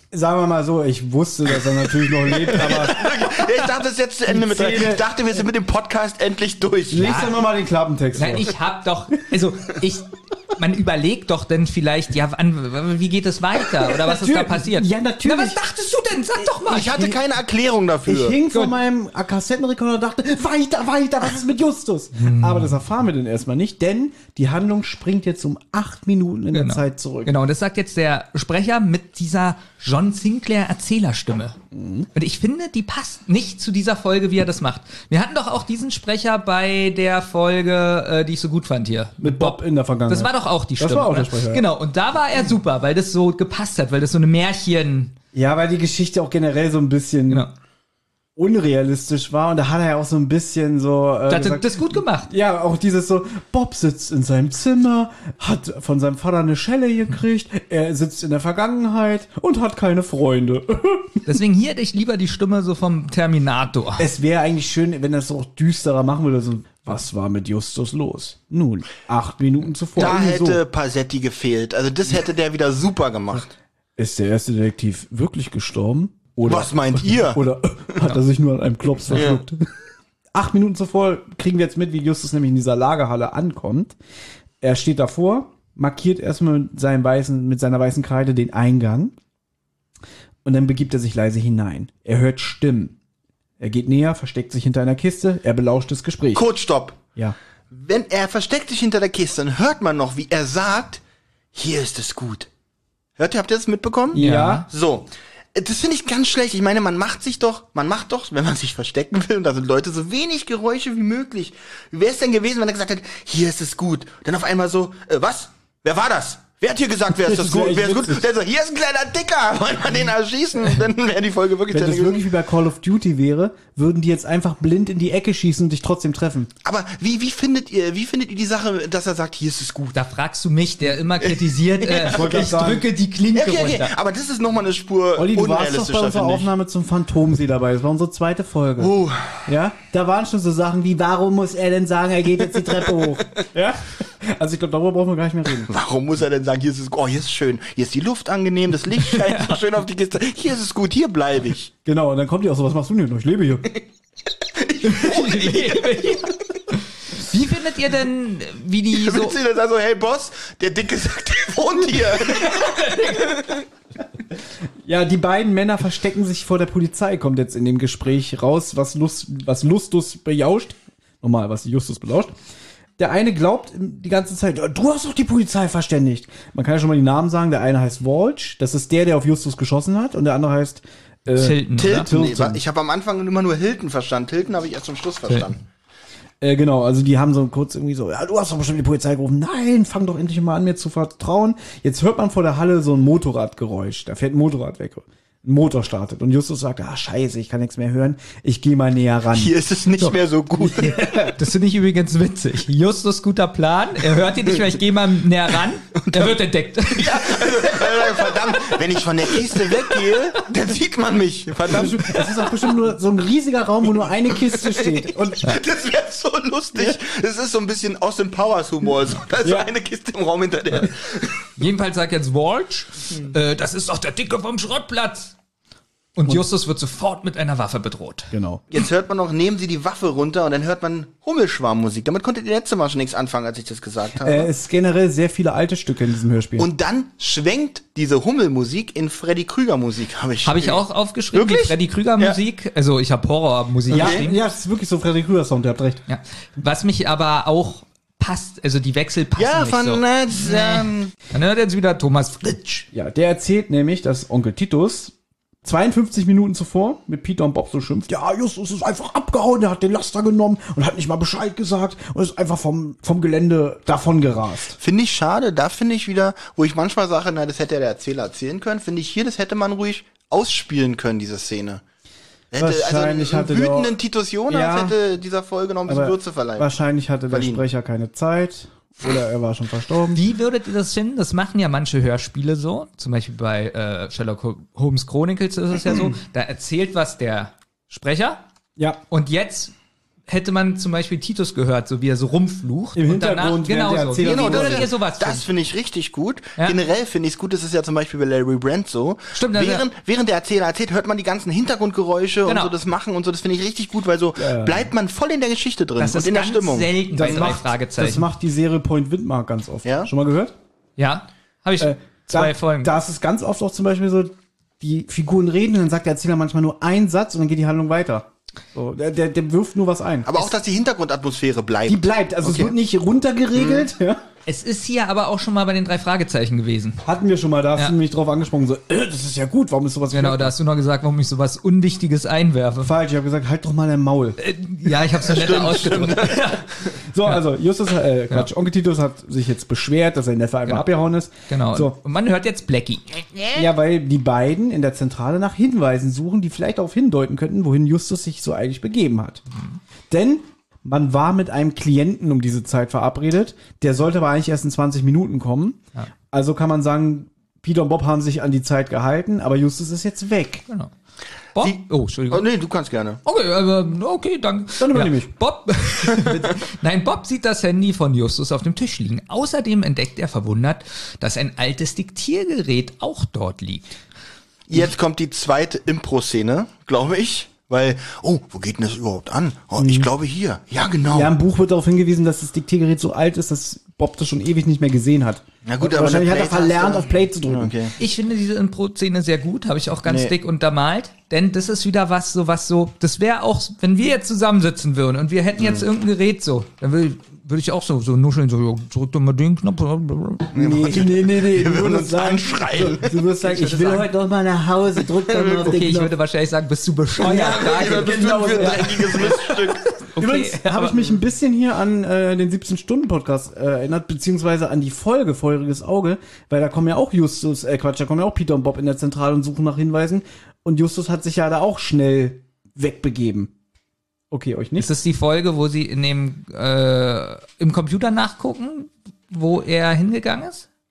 Sagen wir mal so, ich wusste, dass er natürlich noch lebt, aber Ich dachte, es ist jetzt zu Ende mit Szene- Ich dachte, wir sind mit dem Podcast endlich durch. lest doch nur mal den Klappentext Nein, vor. ich hab doch. Also, ich. man überlegt doch dann vielleicht, ja, an, wie geht es weiter oder was ist da Natürlich. passiert? Ja, natürlich. Na, was dachtest du denn? Sag doch mal. Ich hatte keine Erklärung Ich dafür. hing vor meinem Kassettenrekorder und dachte, weiter, weiter, was ist mit Justus? Hm. Aber das erfahren wir dann erstmal nicht, denn die Handlung springt jetzt um acht Minuten in der Zeit zurück. Genau, und das sagt jetzt der Sprecher mit dieser John Sinclair Erzählerstimme. Mhm. Und ich finde, die passt nicht zu dieser Folge, wie er das macht. Wir hatten doch auch diesen Sprecher bei der Folge, äh, die ich so gut fand hier. Mit Bob in der Vergangenheit. Das war doch auch die Stimme. Das war auch oder? der Sprecher, ja. Genau, und da war er super, weil das so gepasst hat, weil das so eine Märchen. Ja, weil die Geschichte auch generell so ein bisschen Genau. unrealistisch war und da hat er ja auch so ein bisschen so. Äh, Da hat er gesagt- das gut gemacht. ja, auch dieses so, Bob sitzt in seinem Zimmer, hat von seinem Vater eine Schelle gekriegt, er sitzt in der Vergangenheit und hat keine Freunde. Deswegen hier hätte ich lieber die Stimme so vom Terminator. Es wäre eigentlich schön, wenn das auch düsterer machen würde. So, was war mit Justus los? Nun, acht Minuten zuvor. Da irgendwie hätte Pasetti gefehlt. Also das hätte der wieder super gemacht. So. Ist der erste Detektiv wirklich gestorben? Oder, Was meint ihr? Oder hat er sich nur an einem Klops verschluckt? Acht Minuten zuvor kriegen wir jetzt mit, wie Justus nämlich in dieser Lagerhalle ankommt. Er steht davor, markiert erstmal mit, seinem weißen, mit seiner weißen Kreide den Eingang und dann begibt er sich leise hinein. Er hört Stimmen. Er geht näher, versteckt sich hinter einer Kiste, er belauscht das Gespräch. Kurz Stopp. ja. Wenn er versteckt sich hinter der Kiste, dann hört man noch, wie er sagt, hier ist es gut. Hört ihr, habt ihr das mitbekommen? Ja. So. Das finde ich ganz schlecht. Ich meine, man macht sich doch, man macht doch, wenn man sich verstecken will, und da sind Leute so wenig Geräusche wie möglich. Wie wäre es denn gewesen, wenn er gesagt hätte, hier ist es gut? Dann auf einmal so, äh, was? Wer war das? Wer hat hier gesagt, wer ist Das das wär gut? echt Wer ist gut? witzig. Der so, hier ist ein kleiner Dicker, wollen wir den erschießen? Dann wäre die Folge wirklich Wenn zu das Ende gewesen. wirklich wie bei Call of Duty wäre, würden die jetzt einfach blind in die Ecke schießen und dich trotzdem treffen. Aber wie, wie findet ihr, wie findet ihr die Sache, dass er sagt, hier ist es gut? Da fragst du mich, der immer kritisiert, äh, wollte ich gerade sagen. drücke die Klinke Okay, okay, runter. aber das ist nochmal eine Spur Olli, du warst doch bei unrealistischer, unserer finde ich. Aufnahme zum Phantomsee dabei. Das war unsere zweite Folge. Oh. Ja, da waren schon so Sachen wie, warum muss er denn sagen, er geht jetzt die Treppe hoch? ja? Also ich glaube, darüber brauchen wir gar nicht mehr reden. Warum muss er denn sagen, hier ist es, oh, hier ist schön, hier ist die Luft angenehm, das Licht scheint so schön auf die Kiste, hier ist es gut, hier bleibe ich. Genau, und dann kommt die auch so, was machst du denn? hier noch? Ich lebe hier. Wie findet ihr denn, wie die so Willst du denn sagen, so, hey Boss, der Dicke sagt, der wohnt hier. Ja, die beiden Männer verstecken sich vor der Polizei, kommt jetzt in dem Gespräch raus, was, Lust, was Lustus bejauscht. Nochmal, was Justus belauscht. Der eine glaubt die ganze Zeit, du hast doch die Polizei verständigt. Man kann ja schon mal die Namen sagen. Der eine heißt Walsh, das ist der, der auf Justus geschossen hat. Und der andere heißt äh, Tilton? oder? Hilton, nee, Hilton. wa- ich habe am Anfang immer nur Hilton verstanden, Hilton habe ich erst zum Schluss verstanden. Äh, genau, also die haben so kurz irgendwie so, ja, du hast doch bestimmt die Polizei gerufen. Nein, fang doch endlich mal an, mir zu vertrauen. Jetzt hört man vor der Halle so ein Motorradgeräusch. Da fährt ein Motorrad weg. Ein Motor startet. Und Justus sagt, ah, scheiße, ich kann nichts mehr hören. Ich gehe mal näher ran. Hier ist es nicht mehr so gut. Das finde ich übrigens witzig. Justus guter Plan. Er hört ihn nicht, weil ich gehe mal näher ran. Er wird entdeckt. Verdammt, wenn ich von der Kiste weggehe, dann sieht man mich. Verdammt. Das ist auch bestimmt nur so ein riesiger Raum, wo nur eine Kiste steht. Und Das wäre so lustig. Das ist so ein bisschen Austin Powers Humor. So, da ist so eine Kiste im Raum hinter der. Jedenfalls sagt jetzt Walsh, äh, das ist doch der Dicke vom Schrottplatz. Und Justus wird sofort mit einer Waffe bedroht. genau. Jetzt hört man noch, nehmen Sie die Waffe runter und dann hört man Hummelschwarmmusik. Damit konntet ihr letzte Mal schon nichts anfangen, als ich das gesagt habe. Äh, es ist generell sehr viele alte Stücke in diesem Hörspiel. Und dann schwenkt diese Hummelmusik in Freddy Krüger Musik, habe ich. Habe ich auch aufgeschrieben, die Wirklich? Freddy Krüger Musik. Also ich habe Horrormusik ja, geschrieben. ja, es ist wirklich so Freddy Krüger Sound, ihr habt recht. Ja. Was mich aber auch passt, also die Wechsel passen Ja, nicht so. von ne- Netz, ähm, Dann hört jetzt wieder Thomas Fritsch. Ja, der erzählt nämlich, dass Onkel Titus 52 Minuten zuvor mit Peter und Bob so schimpft, ja, Justus ist einfach abgehauen, der hat den Laster genommen und hat nicht mal Bescheid gesagt und ist einfach vom, vom Gelände davon gerast. Finde ich schade. Da finde ich wieder, wo ich manchmal sage, na, das hätte ja der Erzähler erzählen können, finde ich hier, das hätte man ruhig ausspielen können, diese Szene. Hätte, Wahrscheinlich also, hatte einen der- wütenden Titus Jonas Ja. hätte dieser Folge noch ein bisschen Würze verleihen. wahrscheinlich hatte der Verliehen. Sprecher keine Zeit oder er war schon verstorben. Wie würdet ihr das finden? Das machen ja manche Hörspiele so. Zum Beispiel bei äh, Sherlock Ho- Holmes Chronicles ist es ja so. Da erzählt was der Sprecher Ja, und jetzt hätte man zum Beispiel Titus gehört, so wie er so rumflucht. Im Hintergrund, während genau der so. Erzähler Genau, so würdet redet. ihr sowas Das finden? finde ich richtig gut. Ja. Generell finde ich es gut, das ist ja zum Beispiel bei Larry Brand so. Stimmt, also- während, während der Erzähler erzählt, hört man die ganzen Hintergrundgeräusche und Genau. so das Machen und so. Das finde ich richtig gut, weil so bleibt man voll in der Geschichte drin Das und ist in der ganz Stimmung. selten bei drei Fragezeichen. das macht die Serie Point Windmark ganz oft. Ja? Schon mal gehört? ja, habe ich Äh, zwei da, Folgen. Da ist es ganz oft auch zum Beispiel so, die Figuren reden und dann sagt der Erzähler manchmal nur einen Satz und dann geht die Handlung weiter. So, der, der, der wirft nur was ein. Aber auch, dass die Hintergrundatmosphäre bleibt. die bleibt, also es wird nicht Mhm. runtergeregelt. Ja. es ist hier aber auch schon mal bei den drei Fragezeichen gewesen. Hatten wir schon mal, da hast Ja. du mich drauf angesprochen, so, äh, das ist ja gut, warum ist sowas Genau, da hast du noch gesagt, warum ich sowas Unwichtiges einwerfe. falsch? Ich habe gesagt, halt doch mal dein Maul. Äh, Ja, ich habe es netter ausgedrückt. So, also Justus, äh, Quatsch, Onkel Titus hat sich jetzt beschwert, dass sein Neffe einfach Genau. abgehauen ist. Genau. So, Und man hört jetzt Blackie. ja, weil die beiden in der Zentrale nach Hinweisen suchen, die vielleicht darauf hindeuten könnten, wohin Justus sich so eigentlich begeben hat. Mhm. Denn man war mit einem Klienten um diese Zeit verabredet, der sollte aber eigentlich erst in 20 Minuten kommen. Also kann man sagen, Peter und Bob haben sich an die Zeit gehalten, aber Justus ist jetzt weg. Genau. Bob? Die- oh, Oh, Entschuldigung. nee, du kannst gerne. Okay, aber, okay, danke. Dann übernehme ich. Bob. Nein, Bob sieht das Handy von Justus auf dem Tisch liegen. Außerdem entdeckt er verwundert, dass ein altes Diktiergerät auch dort liegt. Jetzt kommt die zweite Impro-Szene, glaube ich. Weil, oh, wo geht denn das überhaupt an? Oh, ich glaube hier. Ja, genau. Ja, im Buch wird darauf hingewiesen, dass das Diktiergerät so alt ist, dass Bob das schon ewig nicht mehr gesehen hat. Na gut, Und aber wahrscheinlich hat eine er verlernt, Play-Taste- auf Play zu drücken. Okay. Ich finde diese Impro-Szene sehr gut, habe ich auch ganz Nee. dick untermalt, denn das ist wieder was, so was so, das wäre auch, wenn wir jetzt zusammensitzen würden und wir hätten Mhm. jetzt irgendein Gerät so, dann würde ich, würd ich auch so, so nuscheln, so, ja, drück doch mal den Knopf. Nee, nee, nee, nee. Wir würden uns anschreien. Du wirst sagen, ich will sagen- heute noch mal nach Hause, drück doch mal auf Okay, den ich Knopf. würde wahrscheinlich sagen, bist du bescheuert? Danke. Genau so. dreckiges Miststück. Okay, Übrigens habe ich mich ein bisschen hier an äh, den 17-Stunden-Podcast äh, erinnert, beziehungsweise an die Folge Feuriges Auge, weil da kommen ja auch Justus, äh Quatsch, da kommen ja auch Peter und Bob in der Zentrale und suchen nach Hinweisen. Und Justus hat sich ja da auch schnell wegbegeben. Okay, euch nicht. Ist das die Folge, wo sie in dem, äh, im Computer nachgucken, wo er hingegangen ist?